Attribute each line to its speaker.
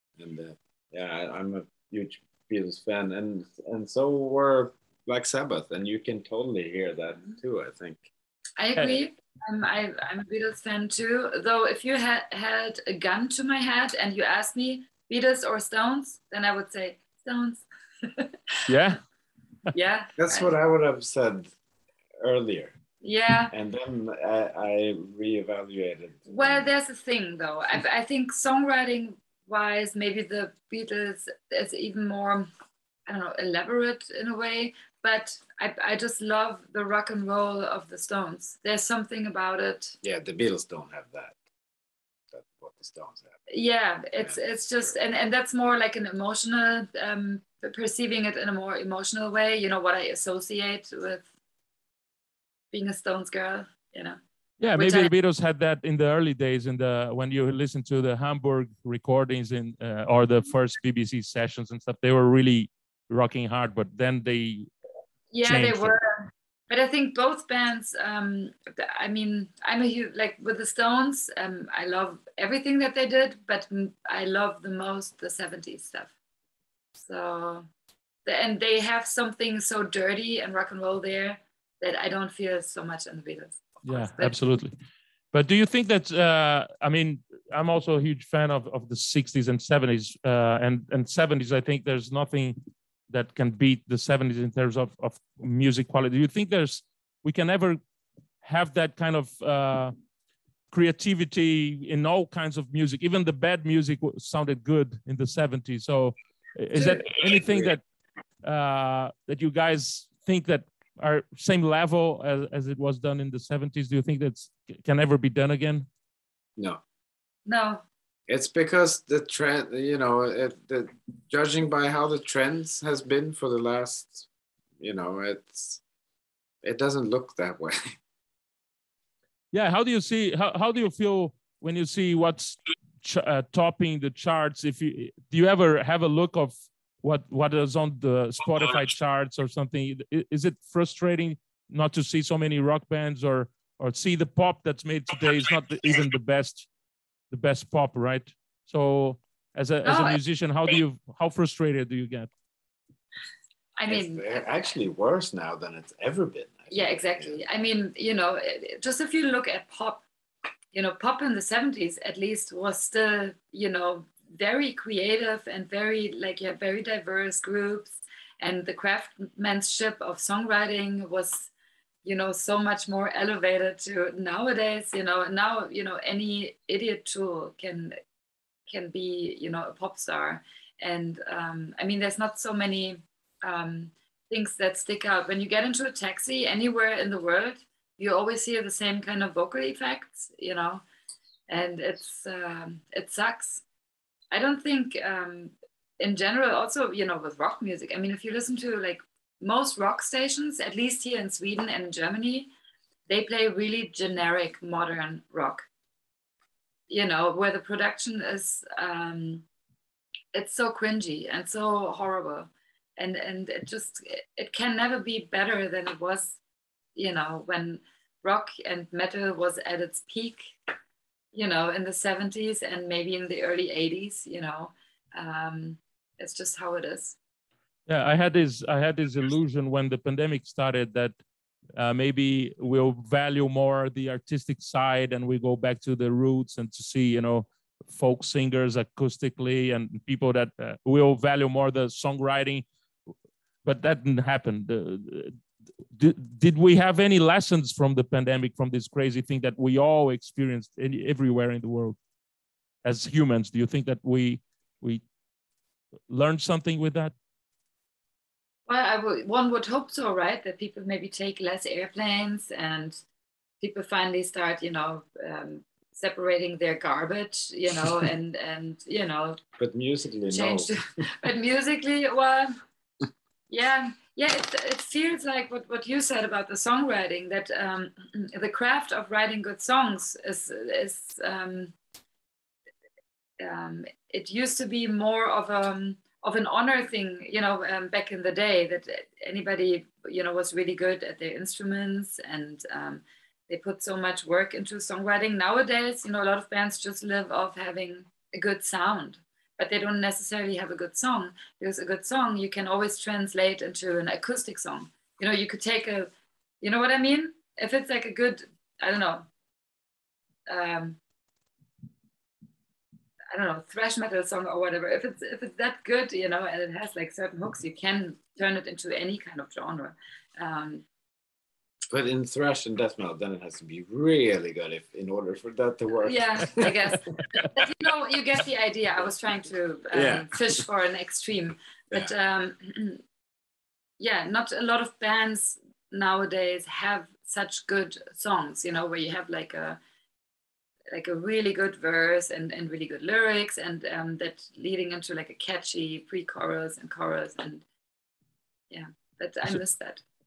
Speaker 1: and uh, yeah, I, I'm a huge Beatles fan, and and so were Black Sabbath, and you can totally hear that too. I think.
Speaker 2: I agree. Um, I, I'm a Beatles fan too. Though, if you had had a gun to my head and you asked me Beatles or Stones, then I would say Stones.
Speaker 3: Yeah.
Speaker 2: yeah.
Speaker 1: That's what I would have said earlier,
Speaker 2: Yeah.
Speaker 1: and then I, I reevaluated.
Speaker 2: Well, there's a thing though. I, I think songwriting wise, maybe the Beatles is even more, I don't know, elaborate in a way. But I, I just love the rock and roll of the Stones. There's something about it.
Speaker 1: yeah, the Beatles don't have that. That's what the Stones have.
Speaker 2: yeah it's it's just and and that's more like an emotional um perceiving it in a more emotional way you know what i associate with being a stones girl you know
Speaker 3: Yeah,
Speaker 2: Which
Speaker 3: maybe
Speaker 2: I-
Speaker 3: the Beatles had that in the early days, in the when you listen to the Hamburg recordings in uh, or the first BBC sessions and stuff. They were really rocking hard, but then they
Speaker 2: yeah they
Speaker 3: it.
Speaker 2: were but i think both bands um i mean i'm a huge like with the stones um i love everything that they did but i love the most the 70s stuff so and they have something so dirty and rock and roll there that i don't feel so much in the beatles
Speaker 3: yeah,
Speaker 2: course, but-
Speaker 3: absolutely. But do you think that? Uh, I mean, I'm also a huge fan of, of the 60s and 70s, uh, and and 70s. I think there's nothing that can beat the 70s in terms of of music quality. Do you think there's we can ever have that kind of uh, creativity in all kinds of music? Even the bad music sounded good in the 70s. So, is that anything that uh, that you guys think that are same level as, as it was done in the 70s do you think that can ever be done again
Speaker 1: No,
Speaker 2: no
Speaker 1: it's because the trend. You know, it, the, judging by how the trends has been for the last, you know, it's it doesn't look that way.
Speaker 3: yeah how do you see how, how do you feel when you see what's uh, topping the charts if you do you ever have a look of what what is on the spotify charts or something is it frustrating not to see so many rock bands or or see the pop that's made today is not the, even the best the best pop right so as a as
Speaker 2: No,
Speaker 3: a
Speaker 2: I-
Speaker 3: musician how do you how frustrated do you get
Speaker 2: i mean
Speaker 1: it's actually worse now than it's ever been. I
Speaker 2: yeah
Speaker 1: think.
Speaker 2: exactly i mean you know it- it- just if you look at pop you know pop in the 70s at least was still you know very creative and very like yeah very diverse groups and the craftsmanship of songwriting was you know so much more elevated to nowadays you know now you know any idiot tool can can be you know a pop star. And um, i mean there's not so many um, things that stick out. When you get into a taxi anywhere in the world you always hear the same kind of vocal effects you know and it's um, it sucks. I don't think um, in general also you know with rock music i mean if you listen to like most rock stations at least here in sweden and germany they play really generic modern rock. You know where the production is um, it's so cringy and so horrible. And and it just it, it can never be better than it was you know when rock and metal was at its peak you know in the 70s and maybe in the early 80s you know. Um, it's just how it is
Speaker 3: Yeah, I had this I had this illusion when the pandemic started that uh, maybe we'll value more the artistic side and we go back to the roots and to see you know folk singers acoustically and people that uh, will value more the songwriting. But that didn't happen. The, did, did we have any lessons from the pandemic, from this crazy thing that we all experienced in, everywhere in the world as humans? Do you think that we we learned something with that?
Speaker 2: Well, one would hope so, right? That people maybe take less airplanes and people finally start, you know, um, separating their garbage, you know, and and you know.
Speaker 1: But musically, no.
Speaker 2: but musically, well, yeah, yeah. It, it feels like what what you said about the songwriting that um, the craft of writing good songs is is. Um, um, it used to be more of a um, of an honor thing, you know, um, back in the day that anybody, you know, was really good at their instruments and um, they put so much work into songwriting. Nowadays, you know, a lot of bands just live off having a good sound, but they don't necessarily have a good song because a good song you can always translate into an acoustic song. You know, you could take a, you know what I mean? If it's like a good, I don't know, um, I don't know, thrash metal song or whatever. If it's if it's that good, you know, and it has like certain hooks, you can turn it into any kind of genre. Um,
Speaker 1: but in thrash and death metal, then it has to be really good if in order for that to work.
Speaker 2: Yeah, I guess. but, you know, you get the idea. I was trying to um, yeah. fish for an extreme, but. Um, yeah, not a lot of bands nowadays have such good songs. You know, where you have like a like a really good verse and, and really good lyrics and um, that leading into like a catchy pre-chorus and chorus and yeah that I miss that.